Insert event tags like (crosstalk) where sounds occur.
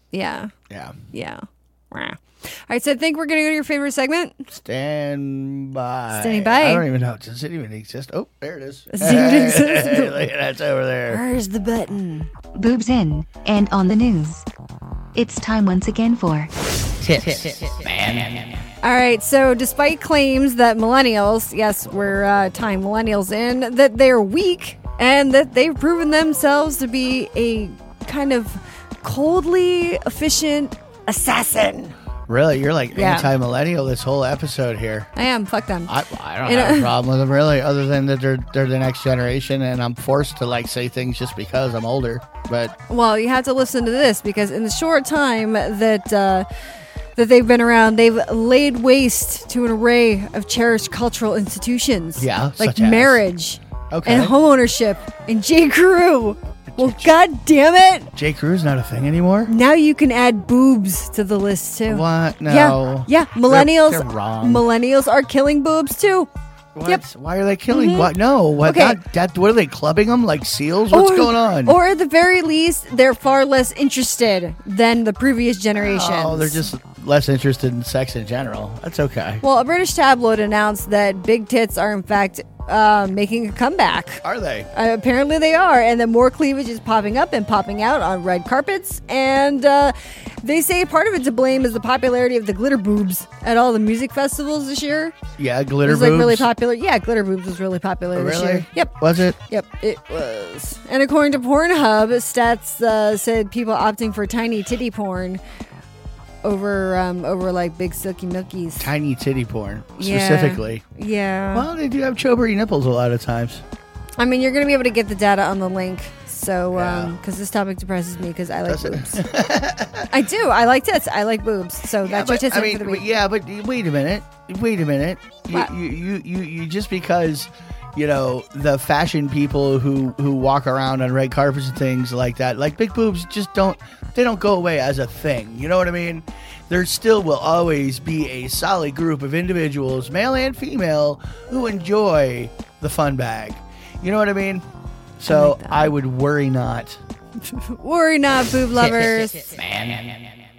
Yeah. Yeah. Yeah. Wah. All right. So I think we're going to go to your favorite segment. (laughs) Stand by. Standing by. I don't even know. Does it even exist? Oh, there it is. Does it (laughs) even exist? Hey, look at that's over there. Where's the button? Boobs in and on the news. It's time once again for All right. So, despite claims that millennials, yes, we're uh, tying millennials in, that they're weak and that they've proven themselves to be a kind of coldly efficient assassin. Really, you're like Yeah. anti-millennial this whole episode here. I am. Fuck them. I, I don't You have know- a problem with them really, other than that they're they're the next generation, and I'm forced to like say things just because I'm older. But Well, you have to listen to this because in the short time that uh, that they've been around, they've laid waste to an array of cherished cultural institutions. Yeah, like such as? marriage, Okay. and homeownership, and J. Crew. Well, god damn it! J. Crew's not a thing anymore. Now you can add boobs to the list too. What? No. Yeah, yeah. They're- Millennials. they're wrong. Millennials are killing boobs too. What? Why are they killing? What? No. What? Mm-hmm. Okay. That, that, what are they clubbing them like seals? What's Or- going on? Or at the very least, they're far less interested than the previous generation. oh, they're just less interested in sex in general. That's okay. Well, a British tabloid announced that big tits are, in fact, uh, making a comeback. Are they? Uh, apparently, they are, and that more cleavage is popping up and popping out on red carpets. And uh, they say part of it to blame is the popularity of the glitter boobs at all the music festivals this year. Yeah, glitter it was like really boobs? Oh, popular. Yeah, glitter boobs was really popular this Really? year. Yep. Was it? Yep, it was. And according to Pornhub, stats uh, said people opting for tiny titty porn over um, over like big silky milkies. Tiny titty porn Yeah. specifically. Yeah. Well, they do have chobery nipples a lot of times. I mean, you're going to be able to get the data on the link. So, because this topic depresses me because I like boobs. (laughs) I do. I like tits. I like boobs. So that's your but, tits I in mean, for the but week. yeah, but wait a minute, wait a minute. You, What? you, you, you, you just because you know the fashion people who who walk around on red carpets and things like that, like big boobs, just don't they don't go away as a thing. You know what I mean? There still will always be a solid group of individuals, male and female, who enjoy the fun bag. You know what I mean? So I would worry not. Worry not, (laughs) boob lovers.